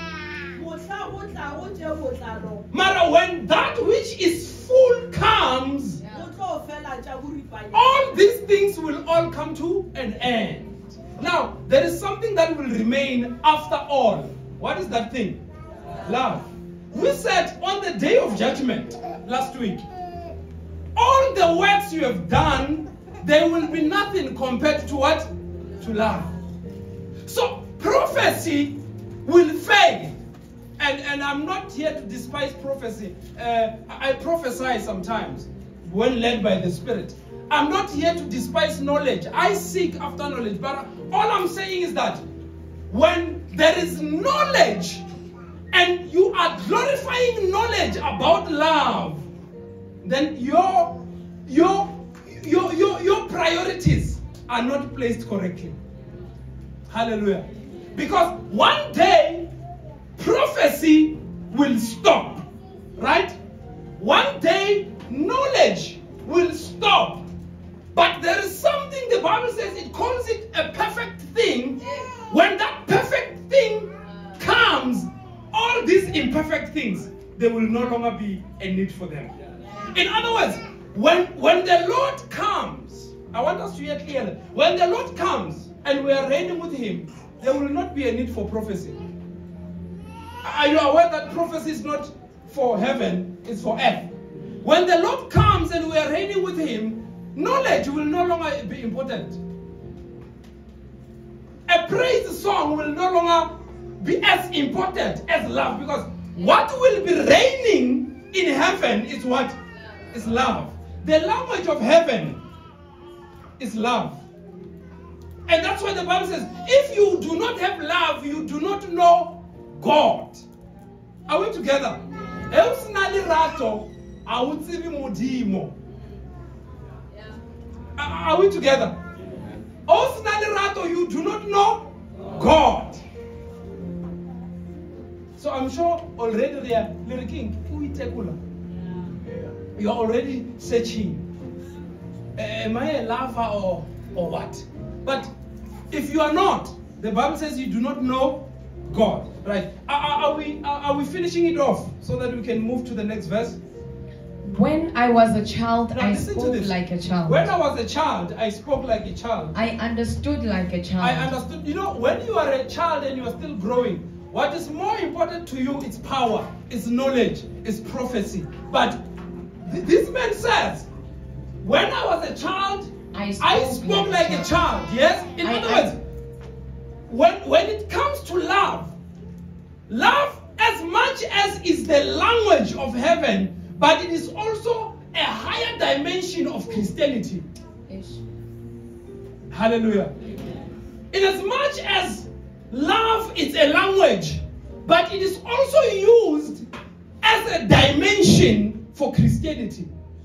mohla go tla go tše botlalo Mara when that which is full comes, go tlo fela tša boripanyana all these things will all come to an end. Now, there is something that will remain after all. What is that thing? Love. We said on the day of judgment last week, all the works you have done, there will be nothing compared to what? To love. So prophecy will fade. And, and I'm not here to despise prophecy. Uh, I prophesy sometimes when led by the Spirit. I'm not here to despise knowledge. I seek after knowledge. But all I'm saying is that when there is knowledge and you are glorifying knowledge about love, then your your your your, your priorities are not placed correctly. Hallelujah. Because one day prophecy will stop. Right? One day knowledge will stop. But there is something the Bible says it calls it a perfect thing. When that perfect thing comes, all these imperfect things, there will no longer be a need for them. In other words, when, when the Lord comes, I want us to hear clearly. When the Lord comes and we are reigning with Him, there will not be a need for prophecy. Are you aware that prophecy is not for heaven, it's for earth? When the Lord comes and we are reigning with Him, knowledge will no longer be important. A praise song will no longer be as important as love because what will be reigning in heaven is what? Is love. The language of heaven is love. And that's why the Bible says, if you do not have love, you do not know God. Are we together? E o sena lerato, ha o tsebe Modimo. Are we together? O sena lerato, you do not know God. So I'm sure already they are looking. You are already searching. Uh, am I a lover or, or what? But if you are not, the Bible says you do not know God. Right? Are, are, are we, are, are we finishing it off so that we can move to the next verse? When I was a child, Now I spoke like a child. When I was a child, I spoke like a child. I understood like a child. I understood. You know, when you are a child and you are still growing, what is more important to you is power, is knowledge, is prophecy. But th- this man says, when I was a child, I spoke, I spoke like a child. Yes? In I- other I- words, when, when it comes to love, love as much as is the language of heaven, but it is also a higher dimension of Christianity. Hallelujah. In as much as love is a language, but it is also used as a dimension for Christianity.